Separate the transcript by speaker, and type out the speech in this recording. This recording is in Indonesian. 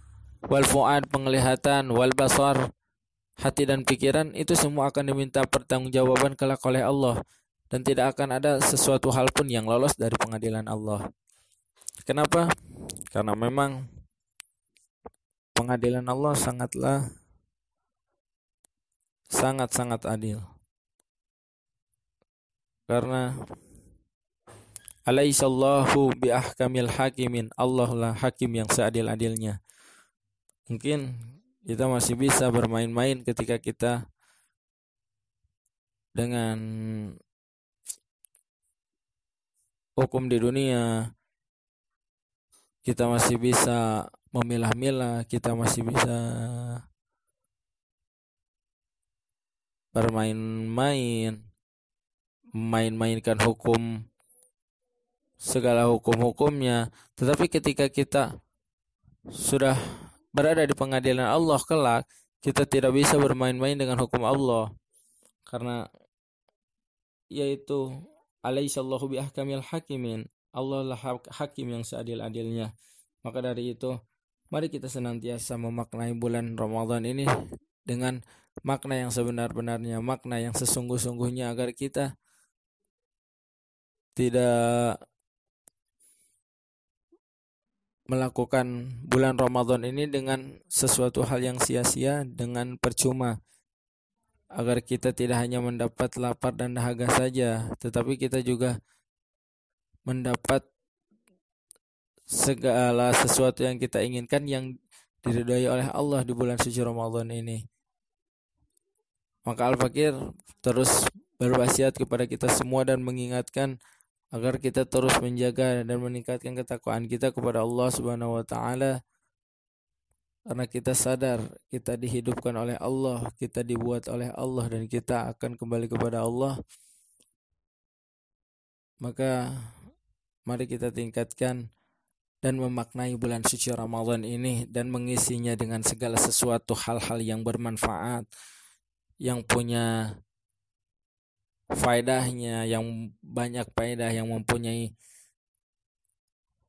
Speaker 1: wal fuad penglihatan wal basar hati dan pikiran itu semua akan diminta pertanggungjawaban kelak oleh Allah dan tidak akan ada sesuatu hal pun yang lolos dari pengadilan Allah. Kenapa? Karena memang pengadilan Allah sangatlah sangat-sangat adil. Karena Alaihissallahu bi ahkamil hakimin. Allah lah hakim yang seadil-adilnya. Mungkin kita masih bisa bermain-main ketika kita dengan hukum di dunia kita masih bisa memilah-milah, kita masih bisa bermain-main, main-mainkan hukum segala hukum-hukumnya. Tetapi ketika kita sudah berada di pengadilan Allah kelak, kita tidak bisa bermain-main dengan hukum Allah. Karena yaitu alaihissallahu bi ahkamil hakimin. Allah lah hakim yang seadil-adilnya. Maka dari itu, mari kita senantiasa memaknai bulan Ramadan ini dengan makna yang sebenar-benarnya, makna yang sesungguh-sungguhnya agar kita tidak melakukan bulan Ramadan ini dengan sesuatu hal yang sia-sia dengan percuma agar kita tidak hanya mendapat lapar dan dahaga saja tetapi kita juga mendapat segala sesuatu yang kita inginkan yang diridhai oleh Allah di bulan suci Ramadan ini. Maka Al-Fakir terus berwasiat kepada kita semua dan mengingatkan agar kita terus menjaga dan meningkatkan ketakwaan kita kepada Allah Subhanahu wa taala karena kita sadar kita dihidupkan oleh Allah, kita dibuat oleh Allah dan kita akan kembali kepada Allah. Maka Mari kita tingkatkan dan memaknai bulan suci Ramadan ini dan mengisinya dengan segala sesuatu hal-hal yang bermanfaat, yang punya faedahnya, yang banyak faedah, yang mempunyai